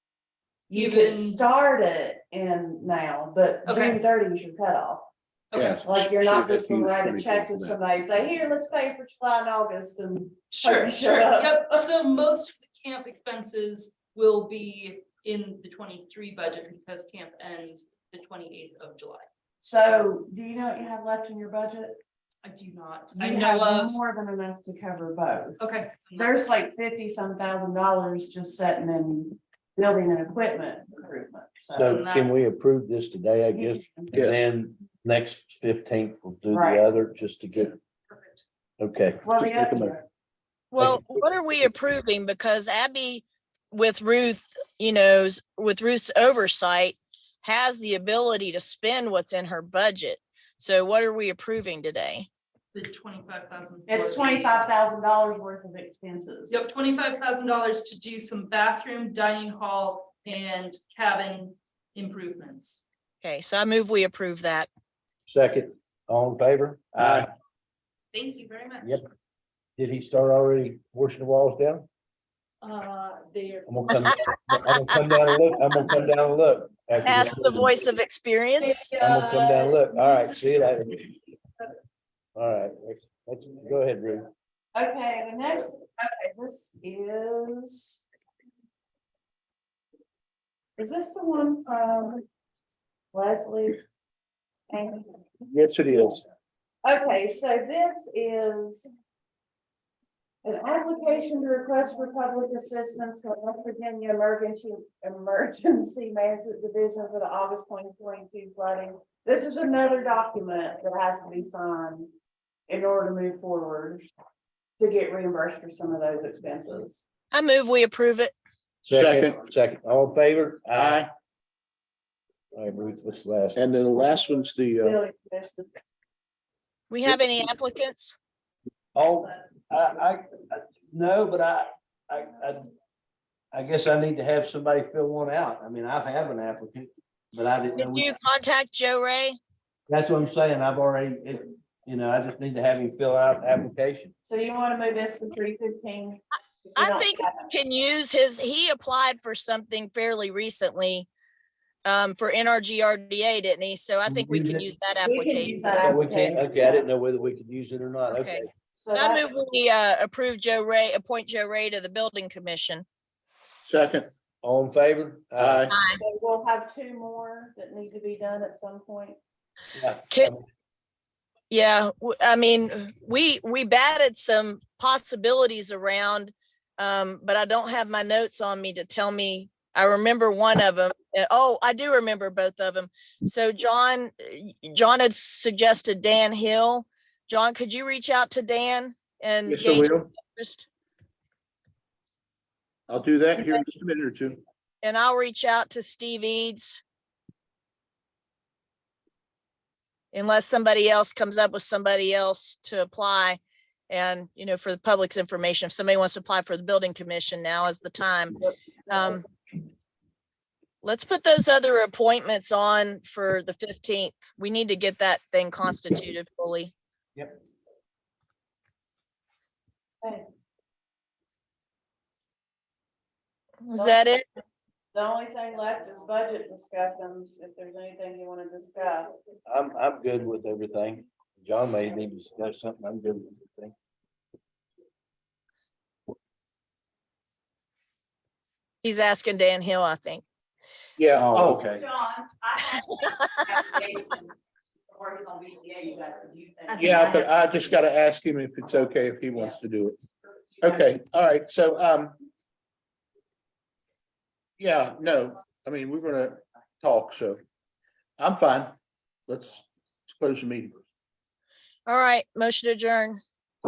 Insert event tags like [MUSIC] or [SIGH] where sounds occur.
You You can- could start it in now, but Okay. June thirty is your cutoff. Okay, Yeah. Like, you're not just gonna Huge write a committee check to for that. somebody and say, here, let's pay for July and August and. sure, Shut sure, up. [LAUGHS] yep, so most of the camp expenses will be in the twenty-three budget because camp ends the twenty-eighth of July. So, do you know what you have left in your budget? I do not, I You know have of, more than enough to cover both. okay. There's like fifty some thousand dollars just sitting in building and equipment improvement, so. So can we approve this today, I guess, Yes. and then next fifteenth we'll do Right. the other, just to get, Perfect. okay. Well, Just the make a other- motion. Well, what are we approving? Because Abby, with Ruth, you know, s- with Ruth's oversight, has the ability to spend what's in her budget. So what are we approving today? The twenty-five thousand. It's twenty-five thousand dollars worth of expenses. Yep, twenty-five thousand dollars to do some bathroom, dining hall, and cabin improvements. Okay, so I move we approve that. Second, all in favor? Aye. Thank you very much. Yep. Did he start already washing the walls down? Uh, there, I'm gonna come, I'm gonna come down and look, I'm gonna come down and look. after this That's the meeting. voice of experience. I'm gonna come down and look. All right, see you later. All right, let's- let's, go ahead, Ruth. Okay, the next, okay, this is. Is this the one from Leslie? And, Yes, it is. okay, so this is. An application to request for public assistance from West Virginia Emergency, Emergency Management Division for the August twenty twenty-two flooding. This is another document that has to be signed in order to move forward to get reimbursed for some of those expenses. I move we approve it. Second, Second, all in favor? aye, All right, Ruth, what's the last? and then the last one's the, uh, Billing commission. We have any applicants? Oh, I, I, I- no, but I, I, I, I guess I need to have somebody fill one out. I mean, I have an applicant, but I didn't Did know. we- you contact Joe Ray? That's what I'm saying. I've already, it- you know, I just need to have him fill out an application. So you want to move this to three fifteen? I think- Can use his, he applied for something fairly recently um, for NRGRDA, didn't he? So I think we can use that We can application. use that Oh, We can't, application. okay, I didn't know whether we could use it or not. Okay. Okay. So So I that- move we uh, approve Joe Ray, appoint Joe Ray to the Building Commission. second, All in favor? Uh, aye, so We'll have two more that need to be done at some point. Yeah. Can- Yeah, w- I mean, we, we batted some possibilities around, um, but I don't have my notes on me to tell me. I remember one of them. Oh, I do remember both of them. So John, y- John had suggested Dan Hill. John, could you reach out to Dan and yes, I gauge will, interest? I'll do that here in just a minute or two. And I'll reach out to Steve Eads. Unless somebody else comes up with somebody else to apply. And, you know, for the public's information, if somebody wants to apply for the building commission, now is the time. Um, Let's put those other appointments on for the fifteenth. We need to get that thing constituted fully. Okay. Is that it? The only thing left is budget discussions, if there's anything you want to discuss. I'm, I'm good with everything. John may need to discuss something. I'm good with everything. He's asking Dan Hill, I think. Yeah, Oh, oh, okay. [LAUGHS] yeah, but I just gotta ask him if it's okay if he wants to do it. Okay, all right, so, um. Yeah, no, I mean, we're gonna talk, so I'm fine. Let's close the meeting. All right, motion to adjourn.